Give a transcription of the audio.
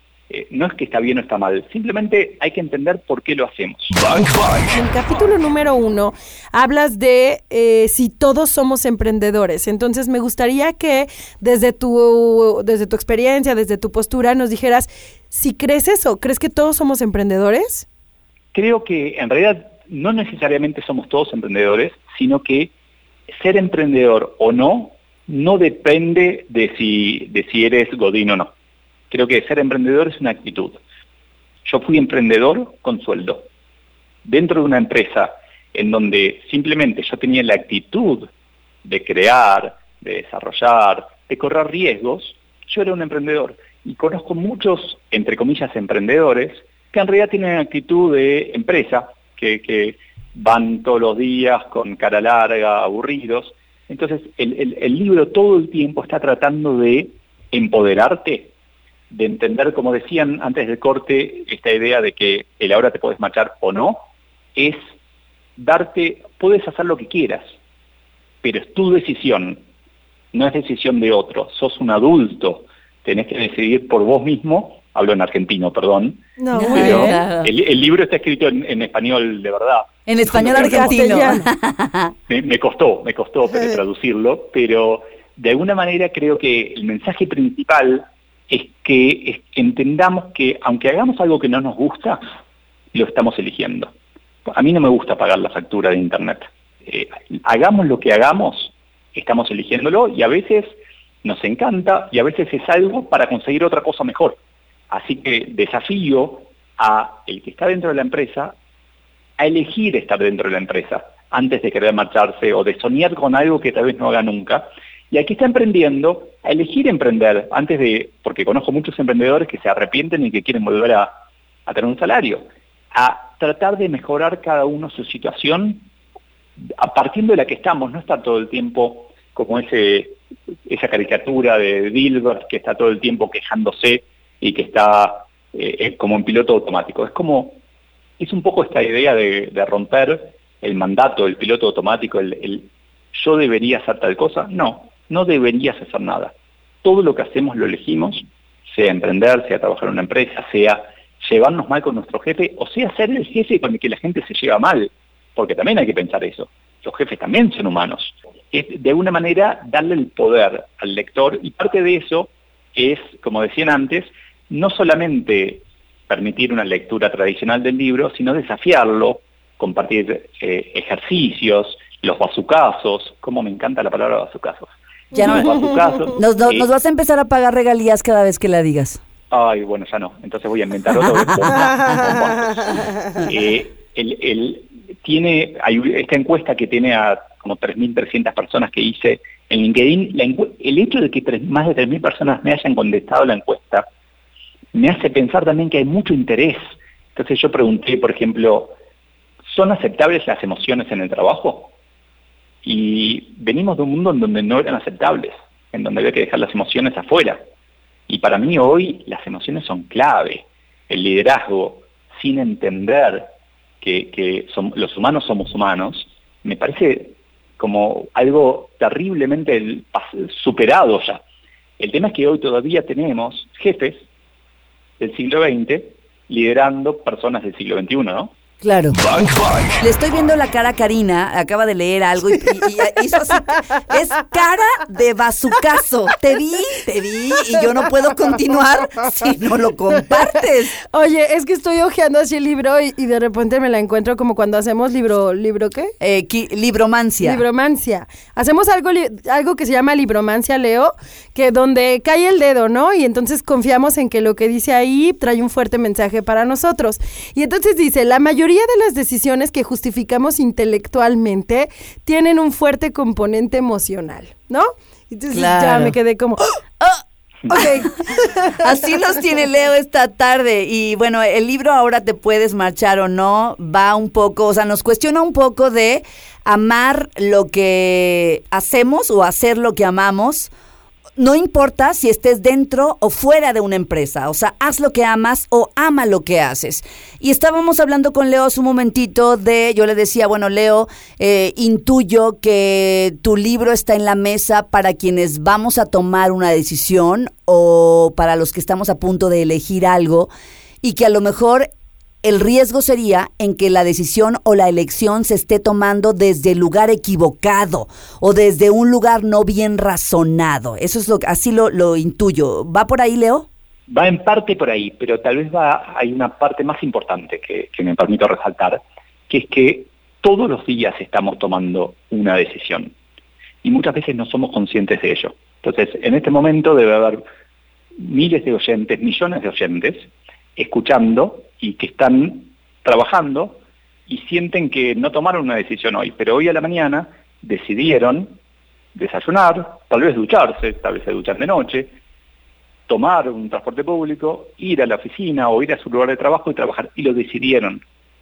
Eh, no es que está bien o está mal, simplemente hay que entender por qué lo hacemos. En el capítulo número uno hablas de eh, si todos somos emprendedores. Entonces me gustaría que desde tu, desde tu experiencia, desde tu postura, nos dijeras si crees eso. ¿Crees que todos somos emprendedores? Creo que en realidad no necesariamente somos todos emprendedores, sino que ser emprendedor o no no depende de si, de si eres godín o no. Creo que ser emprendedor es una actitud. Yo fui emprendedor con sueldo. Dentro de una empresa en donde simplemente yo tenía la actitud de crear, de desarrollar, de correr riesgos, yo era un emprendedor. y conozco muchos, entre comillas, emprendedores que en realidad tienen actitud de empresa, que, van todos los días con cara larga, aburridos. Entonces, el, libro todo el tiempo está tratando de empoderarte, de entender, como decían antes del corte, esta idea de que el ahora te puedes marchar o no, es darte, puedes hacer lo que quieras, pero es tu decisión, no es decisión de otro, sos un adulto, tenés que decidir por vos mismo, hablo en argentino, perdón, No, pero el, el libro está escrito en, en español de verdad. En español argentino. Me, me costó, me costó traducirlo, pero de alguna manera creo que el mensaje principal es que entendamos que aunque hagamos algo que no nos gusta, lo estamos eligiendo. A mí no me gusta pagar la factura de Internet. Eh, hagamos lo que hagamos, estamos eligiéndolo y a veces nos encanta y a veces es algo para conseguir otra cosa mejor. Así que desafío a el que está dentro de la empresa a elegir estar dentro de la empresa antes de querer marcharse o de soñar con algo que tal vez no haga nunca. Y aquí está emprendiendo, a elegir emprender antes de, porque conozco muchos emprendedores que se arrepienten y que quieren volver a, tener un salario, a tratar de mejorar cada uno su situación a partiendo de la que estamos, no estar todo el tiempo como ese esa caricatura de Dilbert que está todo el tiempo quejándose y que está eh, como en piloto automático. Es como, es un poco esta idea de, romper el mandato del piloto automático, el, el yo debería hacer tal cosa. No, no deberías hacer nada. Todo lo que hacemos lo elegimos, sea emprender, sea trabajar en una empresa, sea llevarnos mal con nuestro jefe, o sea ser el jefe con el que la gente se lleva mal, porque también hay que pensar eso. Los jefes también son humanos. Es de alguna manera darle el poder al lector y parte de eso es, como decían antes, no solamente permitir una lectura tradicional del libro, sino desafiarlo, compartir eh, ejercicios, los bazucazos, como me encanta la palabra bazucazos. Ya no- Nos, nos- nos vas a empezar a pagar regalías cada vez que la digas. Ay, bueno, ya no. Entonces voy a inventar otro. Eh, el, el- tiene, hay esta encuesta que tiene a como 3.300 personas que hice en LinkedIn. La el hecho de que más de 3.000 personas me hayan contestado la encuesta me hace pensar también que hay mucho interés. Entonces yo pregunté, por ejemplo, ¿son aceptables las emociones en el trabajo? Y venimos de un mundo en donde no eran aceptables, en donde había que dejar las emociones afuera. Y para mí hoy las emociones son clave. El liderazgo, sin entender que, los humanos somos humanos, me parece como algo terriblemente superado ya. El tema es que hoy todavía tenemos jefes del siglo XX liderando personas del siglo XXI, ¿no? Claro. Le estoy viendo la cara a Karina, acaba de leer algo y, y- y hizo así. Es cara de bazucazo. Te vi, te vi y yo no puedo continuar si no lo compartes. Oye, es que estoy hojeando así el libro y, y de repente me la encuentro como cuando hacemos libro, ¿libro qué? Eh, qui- libromancia. Libromancia. Hacemos algo, li- algo que se llama libromancia, Leo, que donde cae el dedo, ¿no? Y entonces confiamos en que lo que dice ahí trae un fuerte mensaje para nosotros. Y entonces dice, la mayoría de las decisiones que justificamos intelectualmente tienen un fuerte componente emocional, ¿no? Entonces ya Claro. me quedé como, "Ah, ok. Así los tiene Leo esta tarde. Y bueno, el libro Ahora te puedes marchar o no va un poco, o sea, nos cuestiona un poco de amar lo que hacemos o hacer lo que amamos. No importa si estés dentro o fuera de una empresa, o sea, haz lo que amas o ama lo que haces. Y estábamos hablando con Leo hace un momentito de, yo le decía, bueno, Leo, eh, intuyo que tu libro está en la mesa para quienes vamos a tomar una decisión o para los que estamos a punto de elegir algo y que a lo mejor el riesgo sería en que la decisión o la elección se esté tomando desde el lugar equivocado o desde un lugar no bien razonado. Eso es lo así lo, lo intuyo. ¿Va por ahí, Leo? Va en parte por ahí, pero tal vez va, hay una parte más importante que, que me permito resaltar, que es que todos los días estamos tomando una decisión y muchas veces no somos conscientes de ello. Entonces, en este momento debe haber miles de oyentes, millones de oyentes, escuchando y que están trabajando y sienten que no tomaron una decisión hoy, pero hoy a la mañana decidieron desayunar, tal vez ducharse, tal vez se duchan de noche, tomar un transporte público, ir a la oficina o ir a su lugar de trabajo y trabajar. Y lo decidieron.